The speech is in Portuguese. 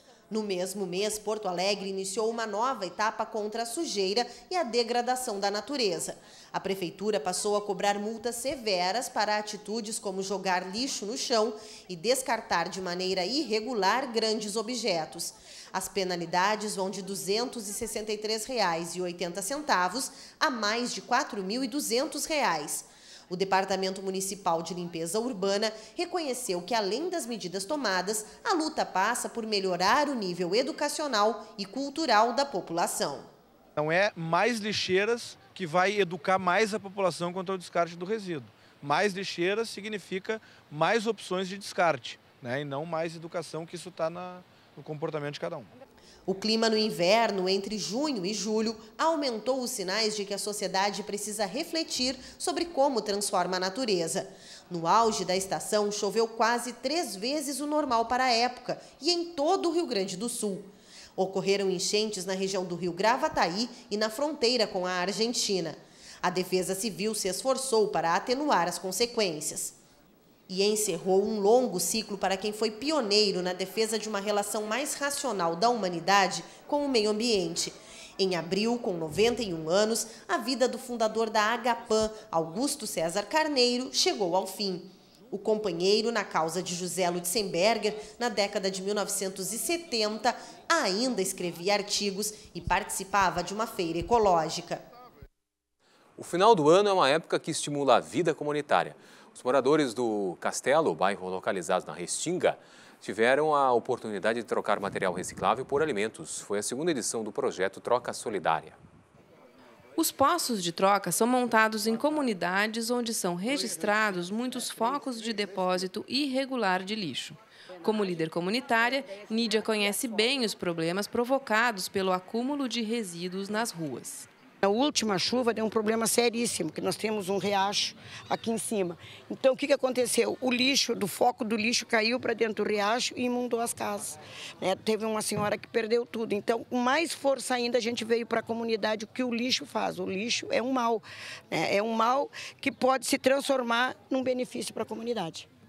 No mesmo mês, Porto Alegre iniciou uma nova etapa contra a sujeira e a degradação da natureza. A prefeitura passou a cobrar multas severas para atitudes como jogar lixo no chão e descartar de maneira irregular grandes objetos. As penalidades vão de R$ 263,80 a mais de R$ 4.200. O Departamento Municipal de Limpeza Urbana reconheceu que, além das medidas tomadas, a luta passa por melhorar o nível educacional e cultural da população. Não é mais lixeiras que vai educar mais a população quanto ao descarte do resíduo. Mais lixeiras significa mais opções de descarte, né? e não mais educação, que isso está no comportamento de cada um. O clima no inverno, entre junho e julho, aumentou os sinais de que a sociedade precisa refletir sobre como transforma a natureza. No auge da estação, choveu quase três vezes o normal para a época e em todo o Rio Grande do Sul. Ocorreram enchentes na região do rio Gravataí e na fronteira com a Argentina. A Defesa Civil se esforçou para atenuar as consequências e encerrou um longo ciclo para quem foi pioneiro na defesa de uma relação mais racional da humanidade com o meio ambiente. Em abril, com 91 anos, a vida do fundador da Agapan, Augusto César Carneiro, chegou ao fim. O companheiro na causa de José Lutzenberger, na década de 1970, ainda escrevia artigos e participava de uma feira ecológica. O final do ano é uma época que estimula a vida comunitária. Os moradores do Castelo, bairro localizado na Restinga, tiveram a oportunidade de trocar material reciclável por alimentos. Foi a segunda edição do projeto Troca Solidária. Os postos de troca são montados em comunidades onde são registrados muitos focos de depósito irregular de lixo. Como líder comunitária, Nídia conhece bem os problemas provocados pelo acúmulo de resíduos nas ruas. A última chuva deu um problema seríssimo, que nós temos um riacho aqui em cima. Então, o que, aconteceu? O lixo, do foco do lixo, caiu para dentro do riacho e imundou as casas. Né? Teve uma senhora que perdeu tudo. Então, com mais força ainda, a gente veio para a comunidade o que o lixo faz. O lixo é um mal. Né? É um mal que pode se transformar num benefício para a comunidade.